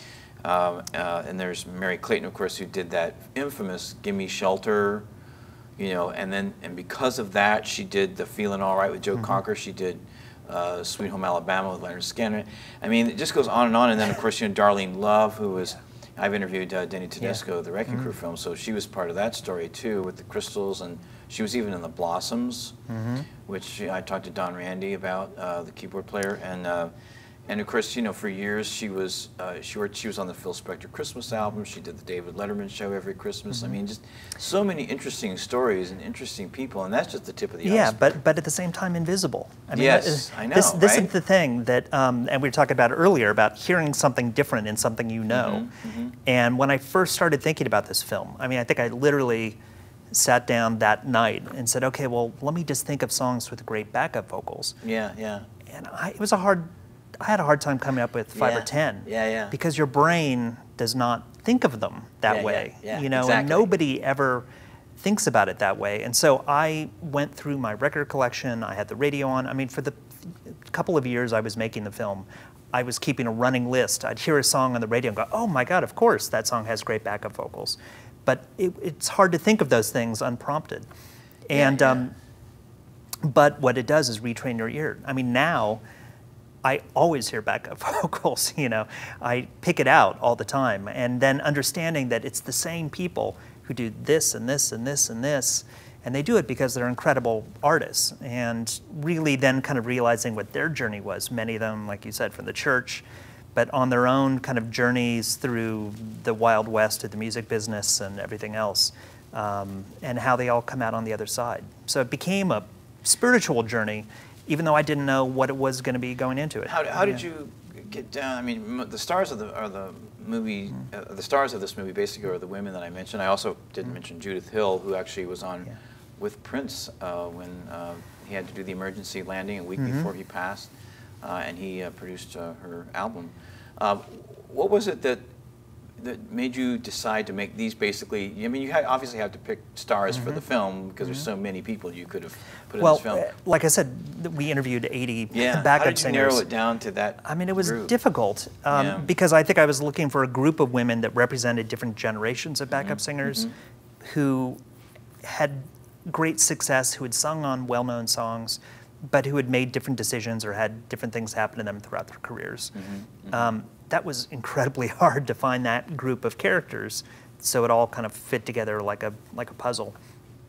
Um, uh, and there's Merry Clayton, of course, who did that infamous "Gimme Shelter," you know, and then and because of that, she did the "Feeling All Right" with Joe Mhm. Cocker. She did uh, "Sweet Home Alabama" with Lynyrd Skynyrd. I mean, it just goes on and on. And then, of course, you know, Darlene Love, who was I've interviewed uh, Denny Tedesco, the Wrecking Mhm. Crew film, so she was part of that story too with the crystals, and she was even in the Blossoms, Mhm. which I talked to Don Randi about, uh, the keyboard player, and uh, and of course, you know, for years she was uh, she worked, she was on the Phil Spector Christmas album. She did the David Letterman show every Christmas. I Mhm. mean, just so many interesting stories and interesting people, and that's just the tip of the Yeah, iceberg. but but at the same time invisible. I mean, Yes, I know, This, this right? is the thing that, um, and we were talking about earlier about hearing something different in something you know. Mhm, mhm. And when I first started thinking about this film, I mean, I think I literally sat down that night and said, okay, well, let me just think of songs with great backup vocals. Yeah, yeah. And I, it was a hard, I had a hard time coming up with five Yeah, or ten. yeah, yeah. Because your brain does not think of them that Yeah, yeah, way. yeah, you know, and exactly. nobody ever thinks about it that way. And so I went through my record collection. I had the radio on. I mean, for the couple of years I was making the film, I was keeping a running list. I'd hear a song on the radio and go, "Oh my God! Of course, that song has great backup vocals." But it, it's hard to think of those things unprompted. And Um, but what it does is retrain your ear. I mean, now I always hear backup vocals, you know. I pick it out all the time. And then understanding that it's the same people who do this and this and this and this. And they do it because they're incredible artists. And really then kind of realizing what their journey was. Many of them, like you said, from the church, but on their own kind of journeys through the Wild West to the music business and everything else. Um, and how they all come out on the other side. So it became a spiritual journey, even though I didn't know what it was going to be going into it. How, how did Yeah. you get down? I mean, the stars of the are the movie, uh, the stars of this movie basically are the women that I mentioned. I also didn't mention Judith Hill, who actually was on with Prince uh, when uh, he had to do the emergency landing a week Mhm. before he passed, uh, and he uh, produced uh, her album. Uh, what was it that that made you decide to make these basically? I mean, you had, obviously had to pick stars for the Mhm. film because there's Mhm. so many people you could have put well, in this film. uh, like I said, we interviewed 80 yeah, backup how did you singers. narrow it down to that? I mean, it was group? difficult um, Yeah. because I think I was looking for a group of women that represented different generations of backup Mhm, singers mhm. who had great success, who had sung on well known songs, but who had made different decisions or had different things happen to them throughout their careers. Mhm, Um, that was incredibly hard to find that group of characters so it all kind of fit together like a, like a puzzle.